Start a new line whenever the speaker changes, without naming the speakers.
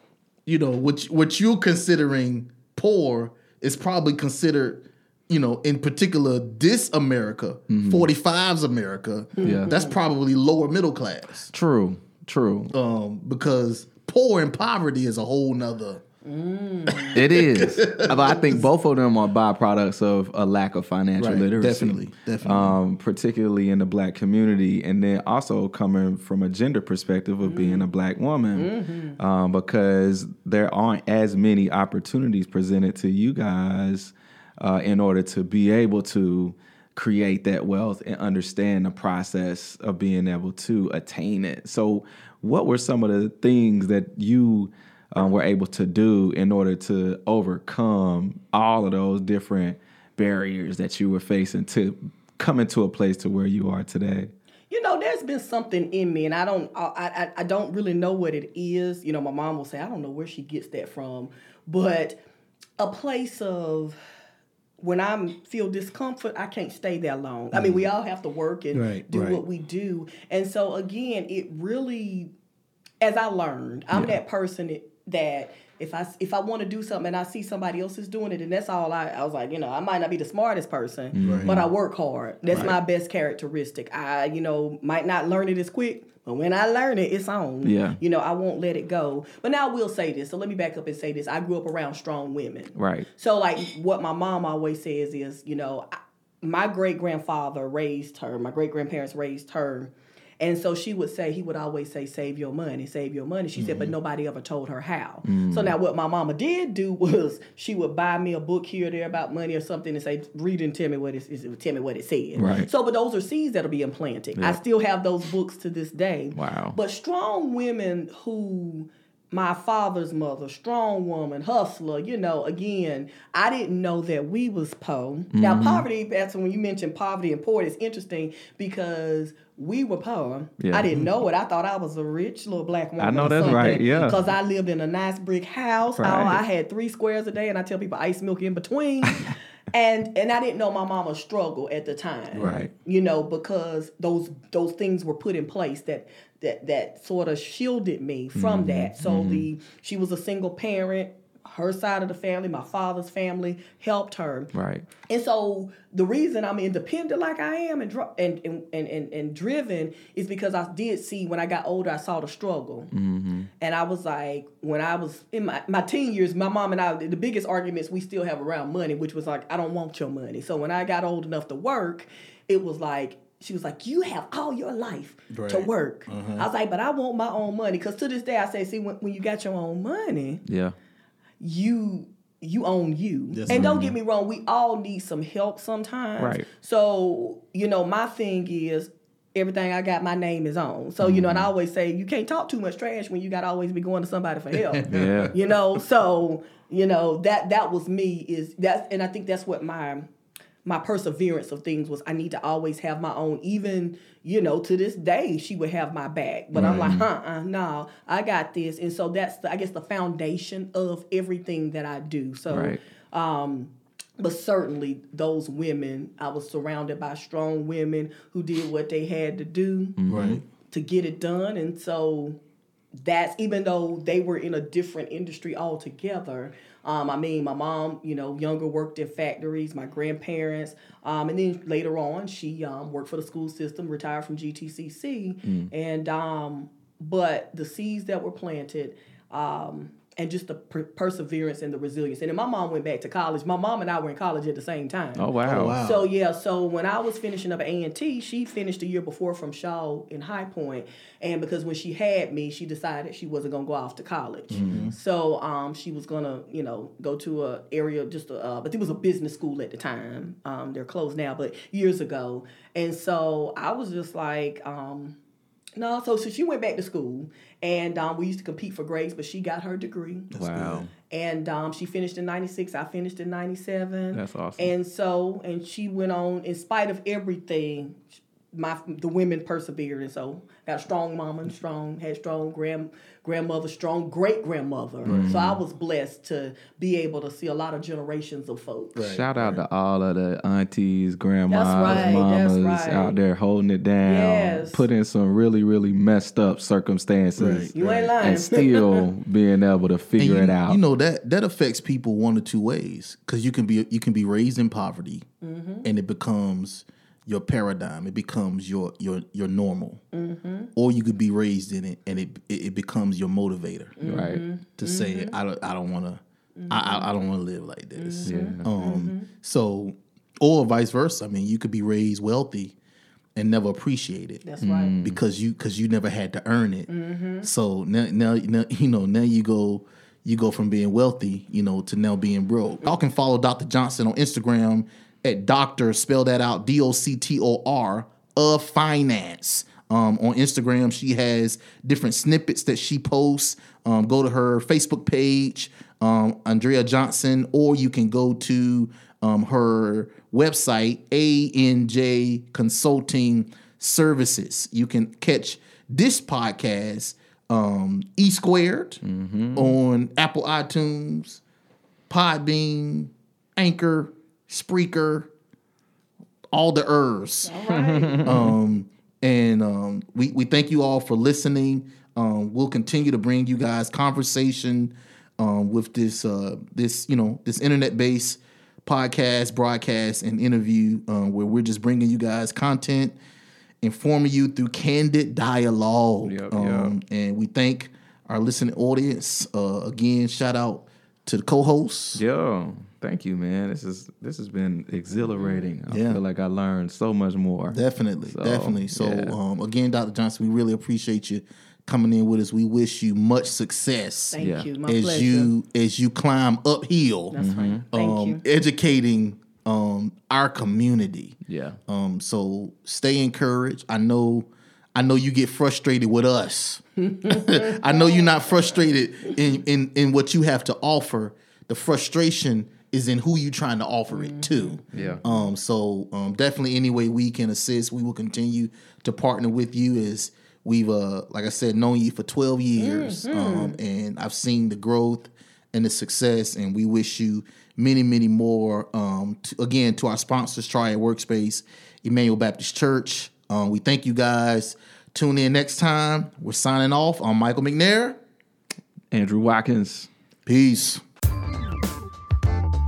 you know what what you're considering poor is probably considered, you know, in particular this America, 45's America.
Yeah.
that's probably lower middle class.
true, true.
Um, because poor and poverty is a whole nother.
It is. but I think both of them are byproducts of a lack of financial
Right,
literacy.
definitely, definitely.
Um, particularly in the black community, and then also coming from a gender perspective of being a black woman, um, because there aren't as many opportunities presented to you guys uh, in order to be able to create that wealth and understand the process of being able to attain it. So, what were some of the things that you um, were able to do in order to overcome all of those different barriers that you were facing to come into a place to where you are today?
You know, there's been something in me, and I don't, I, I, I don't really know what it is. You know, my mom will say, I don't know where she gets that from, but a place of when I feel discomfort, I can't stay there long. I mean, we all have to work and
Right,
do
right.
what we do, and so again, it really, as I learned, I'm that person that, that if I if I want to do something and I see somebody else is doing it, and that's all I, I was like, you know, I might not be the smartest person, mm-hmm.
Right.
but I work hard. That's my best characteristic. I, you know, might not learn it as quick, but when I learn it, it's on.
Yeah.
You know, I won't let it go. But now I will say this. So let me back up and say this. I grew up around strong women.
Right.
So like what my mom always says is, you know, I, my great grandfather raised her. My great grandparents raised her. And so she would say, he would always say, save your money, save your money. She said, but mm-hmm. nobody ever told her how. So mm-hmm. now what my mama did do was she would buy me a book here or there about money or something and say, read and tell me what it, is- tell me what it said.
Right.
So, but those are seeds that'll be implanted. I still have those books to this day.
Wow.
But strong women who my father's mother, strong woman, hustler, you know, again, I didn't know that we was poor. Now
Mm-hmm.
poverty, that's when you mentioned poverty and poor, it's interesting because we were poor.
Yeah.
I didn't know it. I thought I was a rich little black woman.
I know that's right, yeah.
Because I lived in a nice brick house. Oh,
Right.
I had three squares a day, and I tell people ice milk in between. and and I didn't know my mama struggle at the time.
Right.
you know because those those things were put in place that that that sort of shielded me from mm-hmm. that. So mm-hmm. the she was a single parent her side of the family my father's family helped her
Right.
and so the reason I'm independent like I am and and, and, and, and, and driven is because I did see when I got older, I saw the struggle. Mm-hmm. And I was like, when I was in my, my teen years, my mom and I, the biggest arguments we still have around money, which was like, I don't want your money. So when I got old enough to work, it was like, she was like, you have all your life to
Right.
work. Mm-hmm. I was like, but I want my own money. Because to this day, I say, see, when, when you got your own money,
Yeah.
You you own you.
Yes,
and don't get me wrong, we all need some help sometimes.
Right.
So, you know, my thing is everything I got my name is on. So, you know, and I mm-hmm. always say you can't talk too much trash when you gotta always be going to somebody for help.
Yeah.
you know, so, you know, that that was me is that's and I think that's what my my perseverance of things was I need to always have my own. Even you know to this day she would have my back, but I'm like, huh, uh, no, I got this, and so that's the, I guess the foundation of everything that I do. So,
Right.
um, but certainly those women, I was surrounded by strong women who did what they had to do
Right.
to get it done, and so that's even though they were in a different industry altogether. Um, I mean, my mom, you know, younger worked in factories. My grandparents, um, and then later on, she um, worked for the school system, retired from GTCC, and um, but the seeds that were planted. Um, and just the per- perseverance and the resilience. And then my mom went back to college. My mom and I were in college at the same time.
Oh wow.
Oh, wow.
So yeah, so when I was finishing up at A and T, she finished a year before from Shaw in High Point. Point, and because when she had me, she decided she wasn't gonna go off to college.
Mm-hmm.
So um, she was gonna, you know, go to a area just a, uh, but it was a business school at the time. Um, they're closed now, but years ago, and so I was just like, um, no. So so she went back to school, and um, we used to compete for grades, but she got her degree.
wow.
And um, she finished in 96. I finished in 97.
That's awesome.
And so, and she went on, in spite of everything, my the women persevered. And so, got a strong mama and strong, had strong grand grandmother, strong great grandmother. So I was blessed to be able to see a lot of generations of folks.
Right.
Shout out to all of the aunties, grandmas,
right, that's
mamas
right.
out there holding it down,
Yes.
put in some really, really messed up circumstances,
Right.
You ain't lying.
and still being able to
And
figure
you,
it out.
You know that that affects people one or two ways because you can be you can be raised in poverty,
Mm-hmm.
and it becomes your paradigm. It becomes your your your normal,
Mm-hmm.
or you could be raised in it, and it it, it becomes your motivator
Right.
Mm-hmm.
to say, I don't I don't want to. I, I, I don't want to live like this.
Yeah.
Mm-hmm.
Um, so, or vice versa. I mean, you could be raised wealthy and never appreciate it
That's right.
because you because you never had to earn it. So now, now now you know now you go you go from being wealthy you know to now being broke. Y'all can follow Dr. Johnson on Instagram at Doctor spell that out D O C T O R of finance. Um, on Instagram, she has different snippets that she posts. Um, go to her Facebook page, um, Andrea Johnson, or you can go to um, her website, ANJ Consulting Services. You can catch this podcast, um, E Squared, on Apple iTunes, Podbean, Anchor, Spreaker, all the ers.
All right.
Um, and um, we, we thank you all for listening. Um, we'll continue to bring you guys conversation um, with this uh, this you know this internet based podcast, broadcast, and interview um, where we're just bringing you guys content, informing you through candid dialogue.
Yep,
um, And we thank our listening audience uh, again. Shout out to the co-hosts.
Yo, thank you, man. This is this has been exhilarating. I
Yeah.
feel like I learned so much more.
Definitely,
So,
definitely. So,
yeah.
um, again, Dr. Johnson, we really appreciate you coming in with us. We wish you much success
Thank
Yeah.
you. My
as
pleasure.
you as you climb uphill,
That's right. Thank
um,
you.
educating um, our community.
Yeah.
Um, so stay encouraged. I know, I know you get frustrated with us. I know you're not frustrated in, in in what you have to offer. The frustration is in who you're trying to offer it to.
Yeah.
Um, so um, definitely any way we can assist, we will continue to partner with you as we've uh like I said, known you for 12 years. Um, and I've seen the growth and the success, and we wish you many, many more. Um, to, again, to our sponsors, Triad Workspace, Emmanuel Baptist Church. Um, we thank you guys. Tune in next time. We're signing off. I'm Michael McNair.
Andrew Watkins.
Peace.